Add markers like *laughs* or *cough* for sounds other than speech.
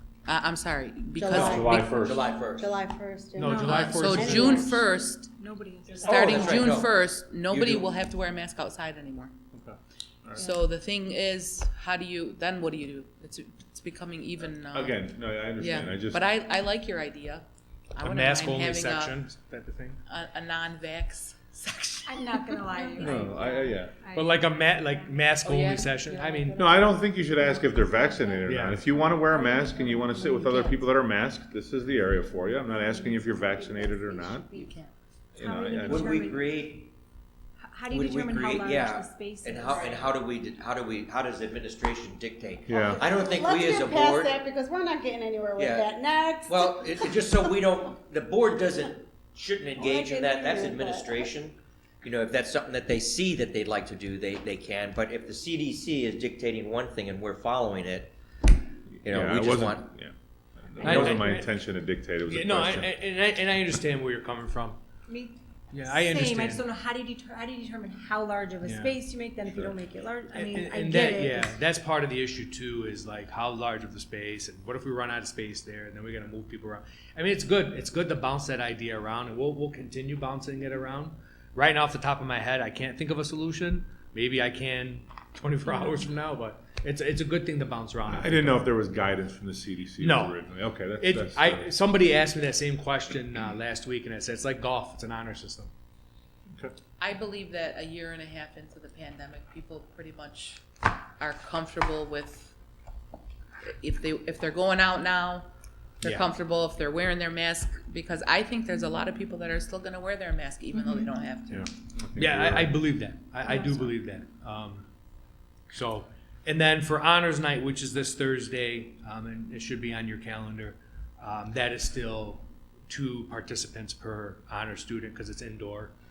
I, I'm sorry, No, because. July first. July first. July first. no, July Uh, So fourth. is- June first, nobody is. starting Oh, that's right, June no. first, nobody do. will have to wear a mask outside anymore. So the thing is, how do you, then what do you do? It's, it's becoming even, uh. Again, no, I understand, I Yeah, just. but I, I like your idea. I A wouldn't mask mind only having a- section, type of thing. A, a non-vax *laughs* section. I'm not gonna lie to you. No, I, I- yeah. But like a ma, like mask Oh, yeah? only session, I mean, No, I don't think you should ask if they're vaccinated or Yeah. not. If you want to wear a mask and you want to sit with other people that are masked, this is the area for you. I'm not asking if you're vaccinated or not. You can't. You know, How many I- I- Would we Determine- create? How do you would we determine how create- large yeah, the space is? And how, and how do we, di- how do we, how does administration dictate? Yeah. I don't think Let's we as a get past board, that because we're not getting anywhere with Yeah. that. Next. well, it, it- just so we don't, the board doesn't, shouldn't engage in that, that's administration. You know, if that's something that they see that they'd like to do, they, they can, but if the CDC is dictating one thing and we're following it, you Yeah, know, I we just wasn't- want, Yeah. I- It wasn't I- my intention to dictate, it was yeah, a no, I- I- question. and I, and I understand where you're coming from. Me- Yeah, I Same, I understand. just don't know, how do you deter, how do you determine how large of a Yeah. space you make then if you don't make it large? I mean, and, I and get that, it. yeah, that's part of the issue too. Is like how large of the space, and what if we run out of space there, and then we're gonna move people around. I mean, it's good. It's good to bounce that idea around, and we'll we'll continue bouncing it around. Right now, off the top of my head, I can't think of a solution. Maybe I can 24 hours from now, but it's it's a good thing to bounce around. I didn't know if there was guidance from the CDC No. originally. Okay, that's, It, that's. I somebody asked me that same question uh, last week, and I said it's like golf. It's an honor system. okay. I believe that a year and a half into the pandemic, people pretty much are comfortable with, if they, if they're going out now, they're Yeah. comfortable, if they're wearing their mask, because I think there's a lot of people that are still gonna wear their mask even though they don't have to. Yeah. think Yeah, you're I, I right. believe that. I, I do believe that. Um, so, and then for honors night, which is this Thursday, um, and it should be on your calendar, um, that is still two participants per honor student because it's indoor